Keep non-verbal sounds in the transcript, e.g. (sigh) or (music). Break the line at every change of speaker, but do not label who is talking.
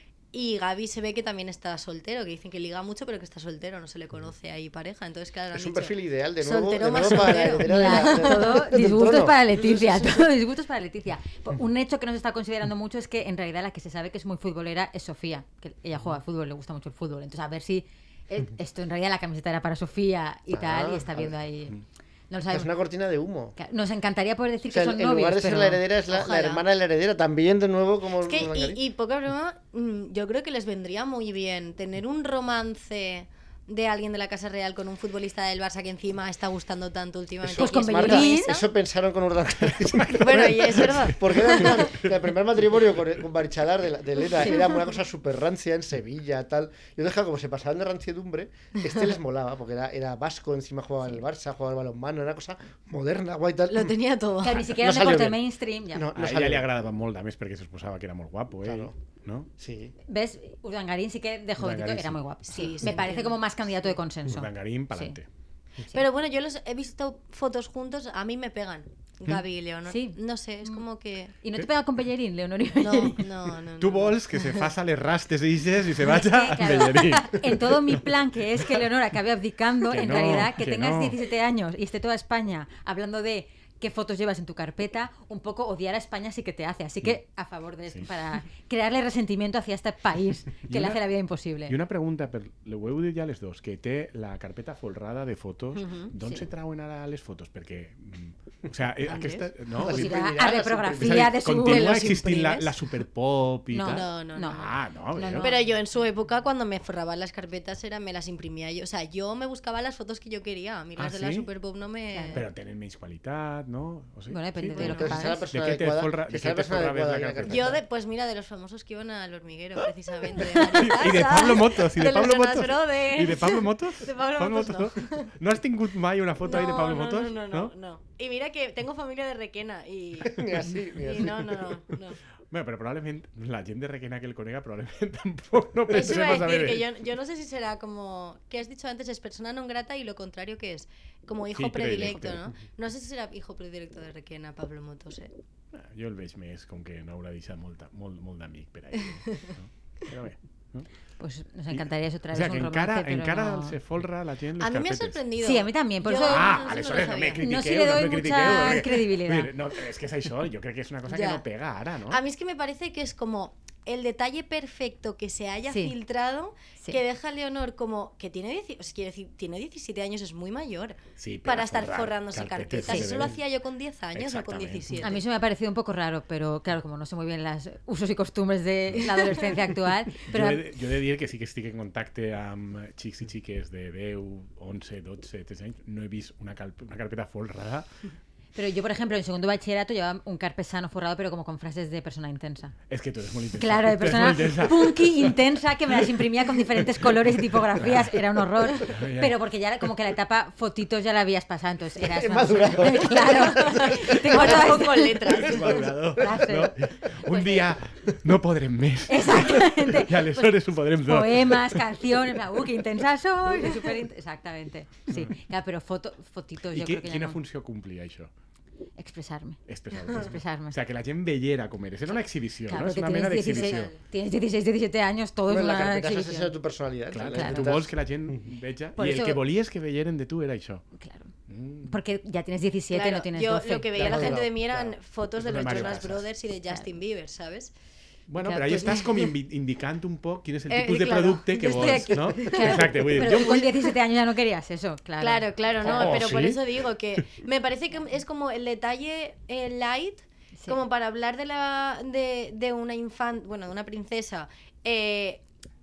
Y Gaby se ve que también está soltero, que dicen que liga mucho, pero que está soltero, no se le conoce ahí pareja. Entonces, claro, han
Es un
dicho,
perfil ideal de nuevo, de
soltero
nuevo
más
para la
soltero.
heredera de
Mira,
la- de la-
todo
del
disgustos
trono.
para Leticia, todo disgustos para
(laughs)
Leticia. Por- Un hecho que no se está considerando mucho es que en realidad la que se sabe que es muy futbolera es Sofía, que ella juega al fútbol, le gusta mucho el fútbol. Entonces a ver si eh, esto en realidad la camiseta era para Sofía
Ah,
y tal, y está viendo ahí. No lo
Es una
sabemos.
cortina de humo.
Nos encantaría poder decir
O
que
sea, en
son
en
novios.
lugar de ser
pero-
la heredera, es la, la
Ojalá.
hermana de la heredera. También, de nuevo, como.
Es que, y,
Margarita.
y poca broma, mm, yo creo que les vendría muy bien tener un romance de alguien de la Casa Real con un futbolista del Barça que encima está gustando tanto últimamente.
Pues
y
con
es
Bellerín.
portuguesa.
Eso pensaron con Urdangarín.
(laughs) Bueno, y es verdad.
Porque era en plan, el primer matrimonio con, con Barichalar de, la- de Elena era una cosa súper rancia en Sevilla, tal. Y entonces, claro, como se pasaban de ranciedumbre, este les molaba, porque era, era vasco, encima jugaba en el Barça, jugaba al balonmano, era una cosa moderna, guay, tal.
Lo tenía todo.
Claro, ni siquiera
(laughs) No
es de
salió
corte
bien.
mainstream. Ya.
No,
A
no
ella le
sale.
agradaba molt, a més, perquè s'exposava que era molt guapo, eh?
Claro.
No?
Sí.
¿Ves? Urdangarín sí que de jovencito
Urdangarín,
era
sí.
muy guapo.
Sí, se
Me parece
entiende.
como más candidato de consenso.
Urdangarín, pa'lante.
Pero bueno, yo los he visto fotos juntos, a mí me pegan. Gaby y Leonor.
Sí.
No sé, es
(laughs)
como que.
¿Y no te pega con Pellerín, Leonor y
No,
Bellerín?
no, no.
Tu
no.
vols que se faça les rastes d'ixes i se
Es
vaja
que,
a
claro,
Bellerín.
En todo mi plan, que es que Leonor acabe abdicando,
Que
en
no,
realidad, que,
que
tengas
no.
17 años y esté toda España hablando de qué fotos llevas en tu carpeta, un poco odiar a España sí que te hace. Así que a favor de
Sí.
para crearle resentimiento hacia este
(laughs)
país que le
una-
hace la vida imposible.
I una pregunta, per... ho heu dit ja les dos, que té la carpeta folrada de fotos.
Mhm,
D'on
sí.
se trauen ara les fotos? Perquè, mm, o sea, eh,
Antes.
aquesta... No?
Pues
Sí,
irà
imprimirà,
a
les
és a
reprografía
dir,
de su...
continua
los
existint la,
imprimes.
la superpop i
No,
tal?
No, no, no.
Ah, no,
No, no.
no.
Pero yo en su época, cuando me forraba las carpetas, era, me las imprimía yo. O sea, yo me buscaba las fotos que yo quería. A mí
Ah,
las de la
¿sí?
Superpop no me.
Però tenen menys qualitat, no? O
Bueno, depende
de lo que
Pero si está la
pagues.
persona
¿De qué te
adecuada,
folra-
si
de
está
qué
la
te
persona
folra
adecuada
bien la
en la
carpeta?
Yo,
carpeta.
de, pues mira, de los famosos que iban al hormiguero,
(laughs)
precisamente.
I ¿Ah? de Pablo Motos, i de
De
Pablo
los Jonas
Motos.
Brothers.
I de Pablo
(laughs)
Motos?
De Pablo Motos
no. No has tingut mai una foto ahí de Pablo
no,
Motos?
No, no, no, no. Y mira que tengo familia de Requena y...
(laughs)
Ni así, ni
y
así.
no, no, no. no.
Bueno, pero probablemente la gente de Requena que el conega probablemente (laughs) tampoco no
Eso
pensé
iba a
más a
decir
ver.
que yo, yo no sé si será como... que has dicho antes? Es persona non grata y lo contrario que es como hijo
Sí, predilecto.
predilecto, ¿no? No sé si será hijo predilecto de Requena, Pablo Motos, eh.
Jo el veig més com que no haurà deixat molt, molt, molt d'amic per ahí. No? Però
(laughs)
bé. No?
Pues nos encantaría eso otra
O
vez
sea, que
un
encara,
romance, pero
encara
no-
se folra la gent les
A mí me ha
carpetes.
sorprendido.
Sí, a mí también, por
Yo
eso-
no sé, no
Ah,
lo
aleshores no me
sabía.
critiqueu,
No se le doy
me
mucha
critiqueu, perquè-
credibilidad.
Mira, No, és que és això, jo crec que és una cosa
Ja.
que no pega ara, no?
A mí es que me parece que es como el detalle perfecto que se haya
Sí.
filtrado
Sí.
que deja a Leonor como que tiene, dieci- o sea, quiero decir, tiene 17 años, es muy mayor
Sí, pero
para estar
forrar
forrándose
carpetas
carpetas.
se
Eso
deben.
lo hacía yo con 10 años, no con
Exactamente.
17.
A mí eso
(laughs)
me ha parecido un poco raro, pero claro, como no sé muy bien los usos y costumbres de la adolescencia
(laughs)
actual, pero
jo, he, de- jo he de dir que sí que estic en contacte amb xics i xiques de 10, 11, 12, 13 anys. No he vist una, calp- una carpeta folrada.
Pero yo, por ejemplo, en segundo bachillerato llevaba un carpesano forrado, pero como con frases de persona intensa.
És que tu eres molt intensa.
Claro, de
Tu eres
persona
molt intensa.
punky intensa que me las imprimía con diferentes colores y tipografías. Era un horror.
ya.
Pero porque ya como que la etapa fotitos ya la habías pasado, entonces eras
He
una-
madurado.
(laughs) Claro. Tengo
Ahora
otra vez-
pongo letras.
És valorador,
Frases.
no? Un dia no podrem més.
Exactamente.
I aleshores ho podrem tot.
Poemas, canciones, en plan, "Uh, qué intensa soy, qué superint- Exactamente. Sí. Claro, pero foto, fotitos
I
yo
qui,
creo que ya
quina
no.
funció complia això?
expresarme.
Expressar-te.
Expressar-me.
O sea, que la gent veiera com eres. Era una exhibició,
Claro,
no? És
que
una
tienes
mena
16,
d'exhibició.
tienes 16, 17 años, todo
Bueno,
es
la
una
carpeta assassina
exhibició.
de tu personalitat.
Clar,
la
clar, tu
intentas-
vols que la gent veja
Per
i el
això-
que volies que veieren de tu era això.
Claro.
Mm.
Porque ya tienes 17,
Claro,
no tienes
yo
12.
lo que veía
Claro,
la (laughs) gente
claro,
de mí eran
claro.
fotos de
Es
los
una
Jonas
mariposa.
Brothers y de Justin Bieber, ¿sabes?
Bueno,
Clar,
però ahí
tu-
estàs com invi- indicant un poc quin és el
Eh,
tipus de
claro,
producte que
jo estic
vols,
aquí.
no?
Claro,
Exacte, vull dir,
Pero
jo
tú con
vull...
17 años ya no querías eso, claro.
Claro, claro, no,
Oh,
pero por
¿sí?
eso digo que me parece que es como el detalle eh, light,
Sí.
como para hablar de la de, de una infanta, bueno, de una princesa, eh,